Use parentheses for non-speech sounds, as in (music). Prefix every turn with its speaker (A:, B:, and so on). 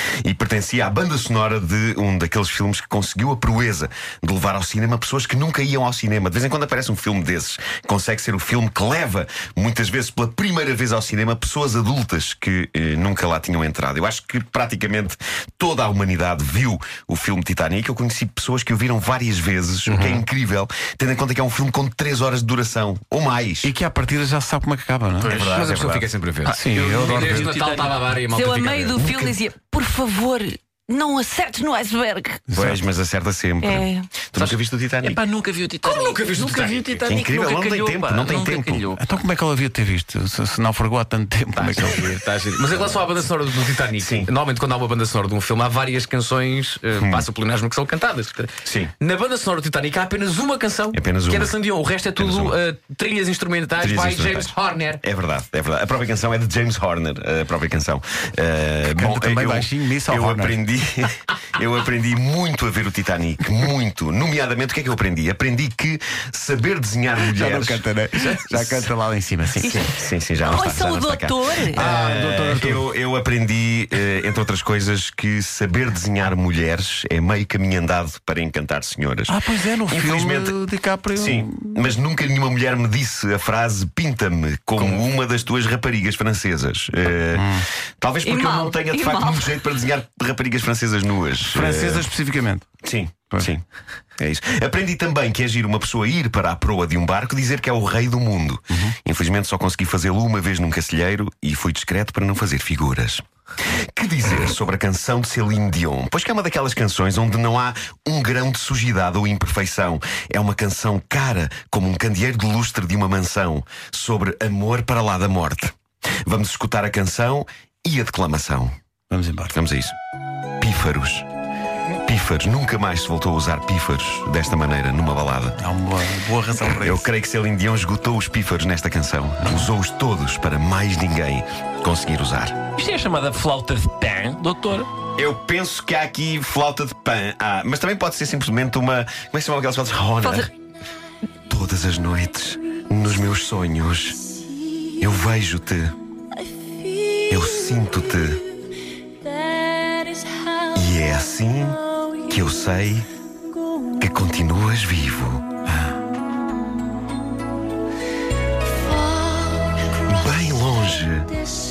A: E pertencia à banda sonora de um daqueles filmes que conseguiu a proeza de levar ao cinema pessoas que nunca iam ao cinema. De vez em quando aparece um filme desses. Consegue ser o filme que leva, muitas vezes pela primeira vez ao cinema, pessoas adultas que eh, nunca lá tinham entrado. Eu acho que praticamente toda a humanidade viu o filme Titanic. Eu conheci pessoas que o viram várias vezes, o que é incrível, tendo em conta que é um filme com 3 horas de duração ou mais.
B: E que à partida já se sabe como é que acaba, não é?
A: verdade,
C: Mas a
A: é
C: pessoa
A: verdade.
C: fica sempre a ver.
B: sim, eu adoro
C: Este
B: ver.
C: Natal estava a dar e a malta
D: Eu, a meio do filme, dizia: Por favor, não acertes no iceberg.
A: Pois, mas acerta sempre.
D: É.
A: Tu nunca viste o Titanic?
E: Epá, nunca vi o Titanic.
C: Como nunca viste o
E: Nunca vi o
C: Titanic?
E: Titanic.
A: Incrível,
E: nunca
A: não tem
E: calhou,
A: tempo,
E: pá,
A: não tem
E: nunca
A: tempo.
E: calhou.
B: Então como é que ela havia de ter visto? Se, se naufragou há tanto tempo, como é que ela
C: Está a giro, está a giro. Mas em relação à banda sonora do Titanic,
A: Sim.
C: normalmente quando há uma banda sonora de um filme, há várias canções, uh, passa pelo mesmo que são cantadas.
A: Sim.
C: Na banda sonora do Titanic há apenas uma canção,
A: Apenas
C: que é
A: uma.
C: da Sandy Dion. O resto é tudo
A: uma.
C: uh, trilhas instrumentais
A: Trilhas
C: by
A: instrumentais.
C: James Horner.
A: É verdade, é verdade. A própria canção é de James Horner, a própria canção. Uh,
B: canta também
A: eu,
B: baixinho, Miss
A: eu
B: Horner.
A: Aprendi, (laughs) eu aprendi muito a ver o Titanic, muito. Nomeadamente, o que é que eu aprendi? Aprendi que saber desenhar mulheres.
B: Já não canta, né? Já canta lá em cima, sim.
A: Sim, sim, sim, já não
D: Oi,
A: está, já
D: sou
A: não
D: o doutor.
B: Ah,
A: Eh,
B: doutor
A: eu, eu aprendi, eh, entre outras coisas, que saber desenhar mulheres é meio caminho andado para encantar senhoras.
B: Ah, pois é, no
A: Infelizmente-
B: filme DiCaprio.
A: Sim, mas nunca nenhuma mulher me disse a frase pinta-me como, uma das tuas raparigas francesas. Eh, Talvez
D: E
A: porque eu não tenha de facto
D: mal.
A: muito jeito para desenhar raparigas francesas nuas.
B: Francesa especificamente.
A: Eh, sim,
B: Pois.
A: sim. É isso. Aprendi também que é giro uma pessoa ir para a proa de um barco dizer que é o rei do mundo. Infelizmente só consegui fazê-lo uma vez num cacilheiro e fui discreto para não fazer figuras. Que dizer sobre a canção de Celine Dion? Pois que é uma daquelas canções onde não há um grão de sujidade ou imperfeição. É uma canção cara como um candeeiro de lustre de uma mansão sobre amor para lá da morte. Vamos escutar a canção e a declamação.
B: Vamos embora.
A: Vamos a isso. Pífaros. Pífaros. Nunca mais se voltou a usar pífaros desta maneira numa balada.
B: Há uma boa, razão para
A: Eu
B: isso.
A: creio que Celine Dion esgotou os pífaros nesta canção. Usou-os todos para mais ninguém conseguir usar.
E: Isto é chamada flauta de pan, doutor.
A: Eu penso que há aqui flauta de pan. Ah, mas também pode ser simplesmente uma. Como é que se chama aquelas flautas?
D: Flauta-
A: Todas as noites, nos meus sonhos, eu vejo-te, eu sinto-te. E é assim que eu sei que continuas vivo. Bem longe